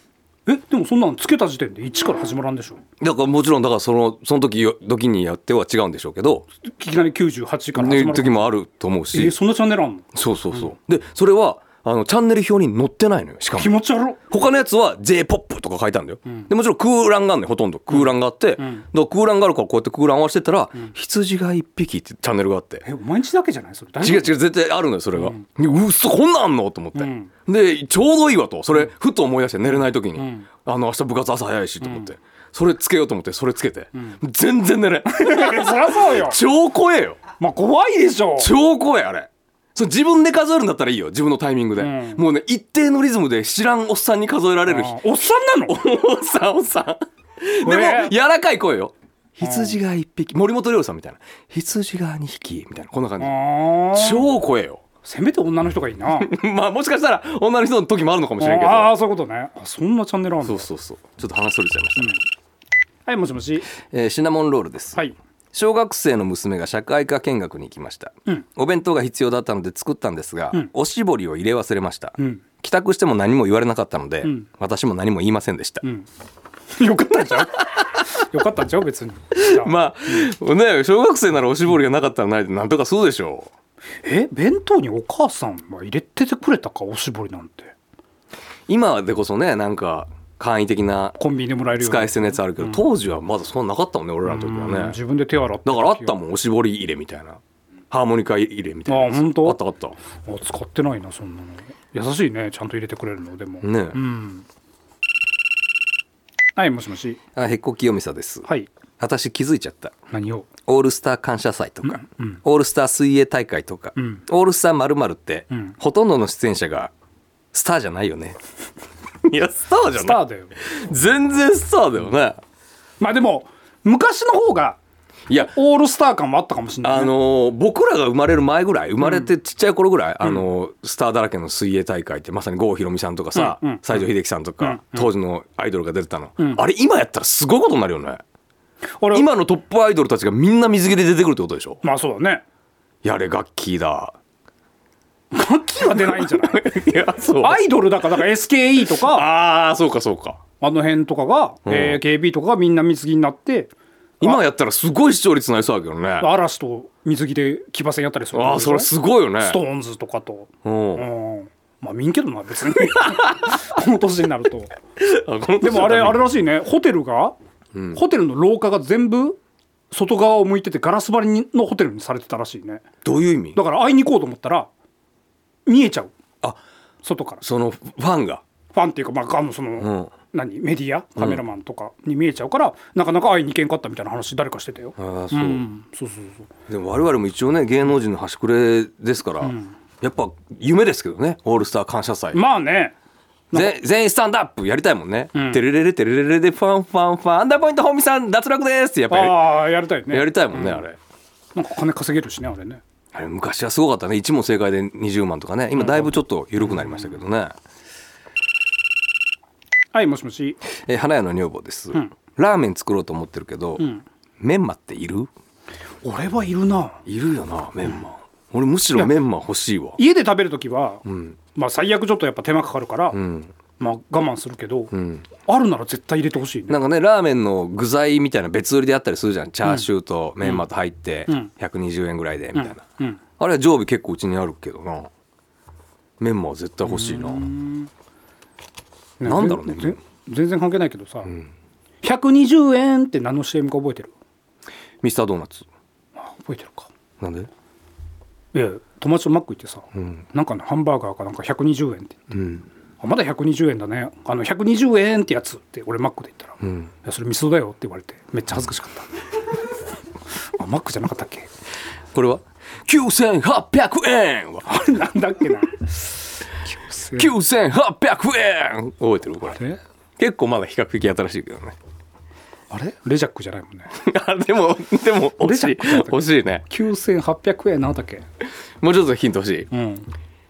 えでもそんなのつけた時点で1から始まらんでしょだからもちろんだからそのその時よ時にやっては違うんでしょうけどいきなり98からってい始うまる時もあると思うしえそんなチャンネルあんのそうそうそう、でそれはあのチャンネル表に載ってないのよしか気も持ち悪っ他のやつは j p o p とか書いてあるんだよ、でもちろん空欄があるのよほとんど空欄があって、だから空欄があるからこうやって空欄合わせてたら「羊が1匹」ってチャンネルがあってえお前んちだけじゃないそれ大違う違丈う絶対あるのよそれが、でうっそこんなんあんのと思って、んでちょうどいいわとそれふと思い出して寝れない時に、あの明日部活朝早いしと思って、それつけようと思ってそれつけて、全然 寝れん夫 そりゃそうよ超怖えよまあ怖いでしょ超怖いあれそう自分で数えるんだったらいいよ自分のタイミングで、んもうね一定のリズムで知らんおっさんに数えられるあ人ーおっさんなのおっさんおっさんでもえー柔らかい声よ羊が1匹森本涼さんみたいな羊が2匹みたいなこんな感じあー超怖えよ せめて女の人がいいなまあもしかしたら女の人の時もあるのかもしれんけどああーそういうことねあそんなチャンネルあるそのうそうそうちょっと話それちゃいましたね、はいもしもしえーシナモンロールです、はい小学生の娘が社会科見学に行きました、お弁当が必要だったので作ったんですが、おしぼりを入れ忘れました、ん 帰宅しても何も言われなかったので、私も何も言いませんでした、よかったんちゃう よかったんちゃう別にまあね小学生ならおしぼりがなかったらないでなんとかそうでしょうえ弁当にお母さんは入れててくれたかおしぼりなんて今でこそねなんか簡易的なコンビニでもらえるよう使ない捨てのやつあるけど、当時はまだそんななかったもんね俺らの時はうねん自分で手洗ってだからあったんもんおしぼり入れみたいなハーモニカ入れみたいなやつあ本当あったあった使ってないなそんなの優しいねちゃんと入れてくれるのでもねえうんはいもしもしあへっこ清美さです、はい私気づいちゃった何をオールスター感謝祭とか、オールスター水泳大会とか、オールスター〇〇って、んほとんどの出演者がスターじゃないよねいやスターじゃスタないーだよ全然スターだよねまあでも昔の方がいやオールスター感もあったかもしれない、ね、あのー僕らが生まれる前ぐらい生まれてちっちゃい頃ぐらい、あのースターだらけの水泳大会ってまさに郷ひろみさんとかさ、うんうん西城秀樹さんとか、当時のアイドルが出てたの、んあれ今やったらすごいことになるよね俺今のトップアイドルたちがみんな水着で出てくるってことでしょまあそうだねやれガッキーだガッキーは出ないんじゃない いやそうアイドルだからだから SKE とかああそうかそうかあの辺とかが、えー KB とかがみんな水着になって今やったらすごい視聴率になりそうだけどねあ嵐と水着で騎馬戦やったりするあーそれすごいよねストーンズとかと、うんうん、まあ見んけどな別に この年になるとででもあれあれらしいねホテルが、ホテルの廊下が全部外側を向いててガラス張りにのホテルにされてたらしいねどういう意味だから会いに行こうと思ったら見えちゃうあ外からそのファンがファンっていうか、まあ、あのその、うん何メディアカメラマンとかに見えちゃうから、なかなか会いに行けんかったみたいな話誰かしてたよ、ああそう、うん、そうそうそうでも我々も一応ね芸能人の端くれですから、やっぱ夢ですけどねオールスター感謝祭、まあねぜ全員スタンドアップやりたいもんね、んテレレレテレレレでファンファンファンアンダーポイント本美さん脱落ですってやっぱやり,、ああやりたいねやりたいもんね、あれなんか金稼げるしねあれねあれ昔はすごかったね1問正解で20万とかね今だいぶちょっと緩くなりましたけどね、はいもしもしえー花屋の女房です、んラーメン作ろうと思ってるけど、んメンマっている俺はいるないるよなメンマ、俺むしろメンマ欲しいわ家で食べる時は、んまあ最悪ちょっとやっぱ手間かかるから、うんまあ我慢するけど、んあるなら絶対入れてほしいねなんかねラーメンの具材みたいな別売りであったりするじゃんチャーシューとメンマと入ってうん120円ぐらいでみたいな、うんあれは常備結構うちにあるけどなメンマは絶対欲しいななんだろうねぜぜ全然関係ないけどさ、120円って何の CM か覚えてるミスタードーナツ覚えてるかなんでいや友達とマック行ってさ、なんかねハンバーガーかなんか120円って言って、あまだ120円だねあの120円ってやつって俺マックで言ったら、いやそれ味噌だよって言われてめっちゃ恥ずかしか ったあマックじゃなかったっけこれは9800円はあれなんだっけな9800円覚えてるこれえ結構まだ比較的新しいけどね あれレジャックじゃないもんねあでもでも欲しい欲しいね9800円なんだっけもうちょっとヒント欲しい、ん